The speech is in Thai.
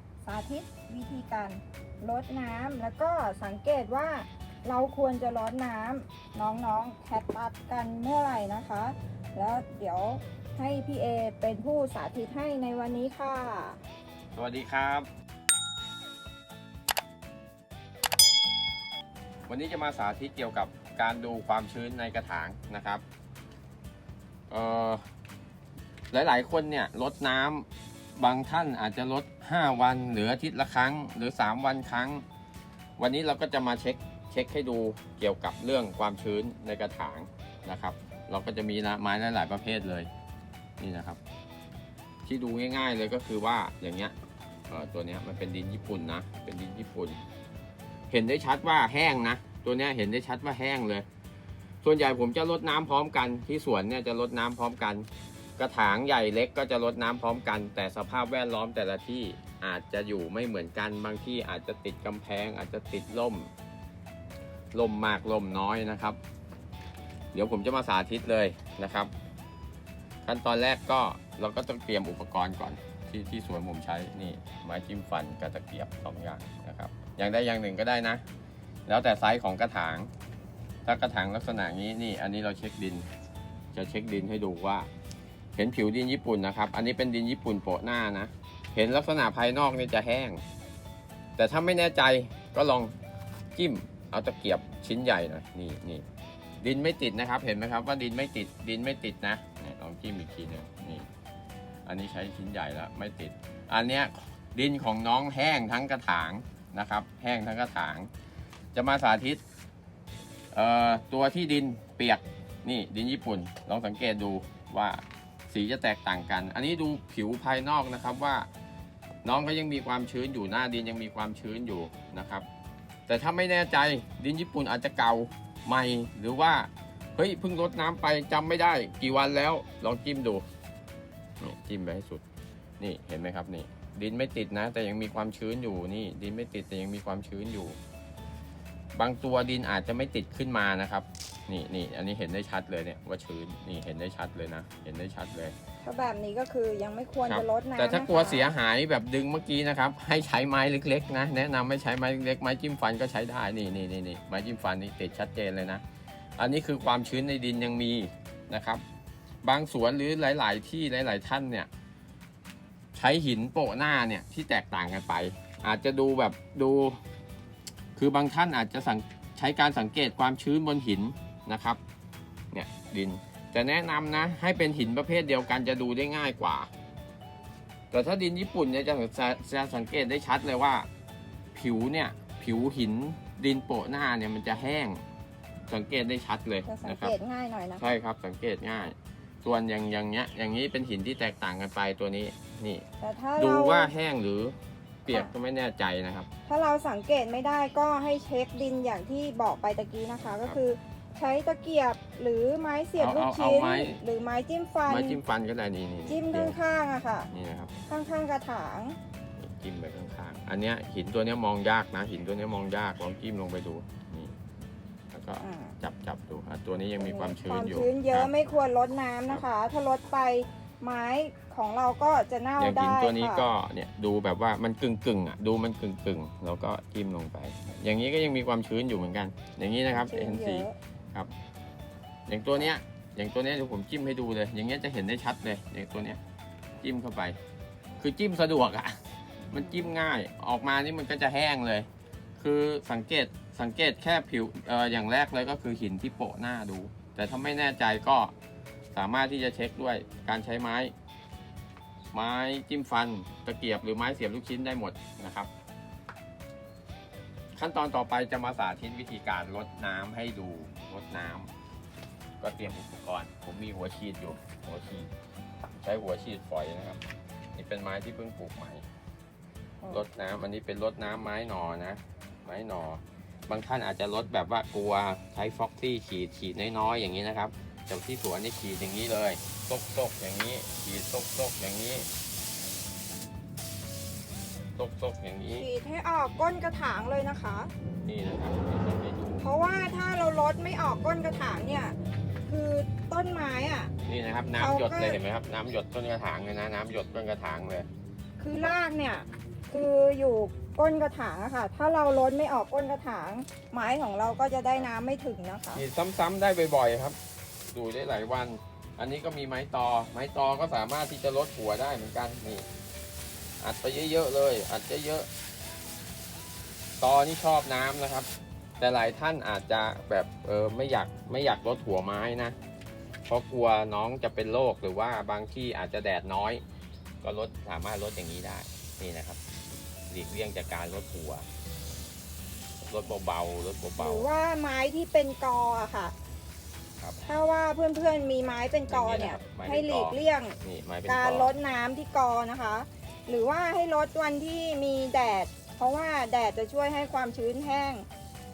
สาธิตวิธีการลดน้ำแล้วก็สังเกตว่าเราควรจะลดน้ำน้องๆแคทตัสกันเมื่อไหร่นะคะ แล้วเดี๋ยวให้พี่เอเป็นผู้สาธิตให้ในวันนี้ค่ะ สวัสดีครับ วันนี้จะมาสาธิตเกี่ยวกับการดูความชื้นในกระถางนะครับ เอ่อหลายคนเนี่ยลดน้ำบางท่านอาจจะลด 5 วันหรืออาทิตย์ละครั้ง หรือ 3 วันครั้ง วันนี้เราก็จะมาเช็คเช็คให้ดูเกี่ยวกับเรื่องความชื้นในกระถางนะครับ เราก็จะมีนะไม้หลายๆประเภทเลยนี่นะครับ ที่ดูง่าย ๆเลยก็คือว่าอย่างเงี้ยตัวเนี้ยมันเป็นดินญี่ปุ่นนะเป็นดินญี่ปุ่น เห็นได้ชัดว่าแห้งนะ ตัวเนี้ยเห็นได้ชัดว่าแห้งเลย ส่วนใหญ่ผมจะลดน้ำพร้อมกันที่สวนเนี่ยจะลดน้ำพร้อมกัน กระถางใหญ่เล็กก็จะลดน้ำพร้อมกัน แต่สภาพแวดล้อมแต่ละที่อาจจะอยู่ไม่เหมือนกันบางที่อาจจะติดกำแพง อาจจะติดล่มลมมากลมน้อยนะครับ เดี๋ยวผมจะมาสาธิตเลยนะครับ ขั้นตอนแรกก็เราก็ต้องเตรียมอุปกรณ์ก่อนที่ที่สวนผมใช้นี่ไม้จิ้มฟันกับตะเกียบสองอย่างนะครับ อย่างใดอย่างหนึ่งก็ได้นะ แล้วแต่ไซส์ของกระถาง ถ้ากระถางลักษณะนี้นี่ อันนี้เราเช็คดิน จะเช็คดินให้ดูว่า เห็นผิวดินญี่ปุ่นนะครับ อันนี้เป็นดินญี่ปุ่นโปะหน้านะ เห็นลักษณะภายนอกนี่จะแห้ง แต่ถ้าไม่แน่ใจก็ลองจิ้มเอาตะเกียบชิ้นใหญ่หน่อยนี่นี่ดินไม่ติดนะครับ เห็นไหมครับว่าดินไม่ติดดินไม่ติดนะเนี่ยลองจิ้มอีกทีหนึงนี่ อันนี้ใช้ชิ้นใหญ่แล้วไม่ติด อันเนี้ยดินของน้องแห้งทั้งกระถางนะครับ แห้งทั้งกระถาง จะมาสาธิต ตัวที่ดินเปียกนี่ดินญี่ปุ่นลองสังเกตดูว่าสีจะแตกต่างกัน อันนี้ดูผิวภายนอกนะครับว่า น้องก็ยังมีความชื้นอยู่หน้าดินยังมีความชื้นอยู่นะครับ แต่ถ้าไม่แน่ใจดินญี่ปุ่นอาจจะเก่าใหม่หรือว่าเฮ้ยเพิ่งรดน้ำไปจำไม่ได้ กี่วันแล้วลองจิ้มดูนี่จิ้มไปให้สุด นี่เห็นไหมครับนี่ ดินไม่ติดนะ แต่ยังมีความชื้นอยู่นี่ ดินไม่ติดแต่ยังมีความชื้นอยู่ บางตัวดินอาจจะไม่ติดขึ้นมานะครับ นี่นี่อันนี้เห็นได้ชัดเลยเนี่ยว่าชื้นนี่เห็นได้ชัดเลยนะ เห็นได้ชัดเลย ถ้าแบบนี้ก็คือยังไม่ควรครับจะลดน้ำแต่ถ้ากลัวนะคะเสียหายแบบดึงเมื่อกี้นะครับ ให้ใช้ไม้เล็กๆ นะ แนะนำให้ใช้ไม้เล็กๆไม้จิ้มฟันก็ใช้ได้นี่นี่นี่นี่ไม้จิ้มฟันนี่ติดชัดเจนเลยนะ อันนี้คือความชื้นในดินยังมีนะครับ บางสวนหรือหลาย ๆ ที่หลาย ๆ ท่านเนี่ยใช้หินโปะหน้าเนี่ยที่แตกต่างกันไป อาจจะดูแบบดู คือบางท่านอาจจะสังใช้การสังเกตความชื้นบนหินนะครับเนี่ยดินจะแนะนำนะให้เป็นหินประเภทเดียวกันจะดูได้ง่ายกว่า แต่ถ้าดินญี่ปุ่นเนี่ยจะจะจะสังเกตได้ชัดเลยว่า ผิวเนี่ยผิวหินดินโปะหน้าเนี่ยมันจะแห้งสังเกตได้ชัดเลยจะสังนะครับเกตง่ายหน่อยนะคะใช่ครับสังเกตง่าย ส่วนอย่างอย่างเงี้ยอย่างนี้เป็นหินที่แตกต่างกันไปตัวนี้นี่แต่ถ้าดูเราว่าแห้งหรือเปียกก็ไม่แน่ใจนะครับ ถ้าเราสังเกตไม่ได้ก็ให้เช็คดินอย่างที่บอกไปตะกี้นะคะ ก็คือ ใช้ตะเกียบหรือไม้เสียบเอาลูกเอาชิ้นเอาไม้ หรือไม้จิ้มฟัน ไม้จิ้มฟันก็ได้นี่นี่จิ้มนี่ข้างๆอะค่ะ นี่นะครับข้างๆกระถาง จิ้มไปข้างๆอันเนี้ยหินตัวเนี้ยมองยากนะ หินตัวเนี้ยมองยากลองจิ้มลงไปดูนี่แล้วก็อ่า จับจับดูอะตัวนี้ยังมีความชื้คนวามอยู่ชื้นเยคอะรับ ไม่ควรลดน้ำนะคะ ถ้าลดไป ไม้ของเราก็จะเน่าอย่างหิได้นตัวนี้ค่ะก็เนี่ยดูแบบว่ามันกึ่งกึ่งๆอะดูมันกึ่งกึ่งๆแล้วก็จิ้มลงไป อย่างนี้ก็ยังมีความชื้นอยู่เหมือนกัน อย่างนี้นะครับชื้น NC เยอะครับอย่างตัวเนี้ย อย่างตัวเนี้ยเดี๋ยวผมจิ้มให้ดูเลย อย่างเงี้ยจะเห็นได้ชัดเลย อย่างตัวเนี้ย จิ้มเข้าไป คือจิ้มสะดวกอะ่ะ มันจิ้มง่าย ออกมานี่มันก็จะแห้งเลย คือสังเกต สังเกตแค่ผิว เอ่อ อย่างแรกเลยก็คือหินที่โปะหน้าดู แต่ถ้าไม่แน่ใจก็ สามารถที่จะเช็คด้วยการใช้ไม้ ไม้จิ้มฟันตะเกียบหรือไม้เสียบลูกชิ้นได้หมดนะครับ ขั้นตอนต่อไปจะมาสาธิตวิธีการลดน้ำให้ดูลดน้ำก็เตรียมอุปกรณ์ ผมมีหัวฉีดอยู่หัวฉีดใช้หัวฉีดฝอยนะครับ นี่เป็นไม้ที่เพิ่งปลูกใหม่ลดน้ำอันนี้เป็นลดน้ำไม้หนอนะ ไม้หนอบางท่านอาจจะลดแบบว่ากลัวใช้ฟ็อกซี่ฉีดฉีดน้อยๆอย่างนี้นะครับ แต่ที่สวนนี่ฉีดอย่างนี้เลยซกๆอย่างนี้ฉีดซกๆอย่างนี้ซกๆอย่างนี้ฉีดให้ออกก้นกระถางเลยนะคะ นี่นะครับนี่ให้ดูเพราะว่าถ้าเราลดไม่ออกก้นกระถางเนี่ย คือต้นไม้อะ นี่นะครับ น้ำเขาหยดเลยก็เห็นไหมครับ น้ำหยดต้นกระถางเลยนะ น้ำหยดต้นกระถางเลย คือรากเนี่ย คืออยู่ก้นกระถางอะค่ะ ถ้าเราลดไม่ออกก้นกระถาง ไม้ของเราก็จะได้น้ำไม่ถึงนะคะนี่ซ้ำๆได้บ่อยๆครับ ดูได้หลายวัน อันนี้ก็มีไม้ตอ ไม้ตอก็สามารถที่จะลดหัวได้เหมือนกันนี่อัดไปเยอะๆเลย อัดเยอะๆตอนี่ชอบน้ำนะครับ แต่หลายท่านอาจจะแบบเออไม่อยากไม่อยากลดหัวไม้นะ เพราะกลัวน้องจะเป็นโรคหรือว่าบางที่อาจจะแดดน้อย ก็ลดสามารถลดอย่างนี้ได้นี่นะครับหลีกเลี่ยงจากการลดหัวลดเบาๆลดเบาๆหรือว่าไม้ที่เป็นกอค่ะ ครับถ้าว่าเพื่อนๆมีไม้เป็นกอเนี่ยอย่างนี้นะครับไม้เป็นกอให้หลีกเลี่ยงนี่ไม้เป็นการกอลดน้ำที่กอนะคะ หรือว่าให้ลดวันที่มีแดด เพราะว่าแดดจะช่วยให้ความชื้นแห้ง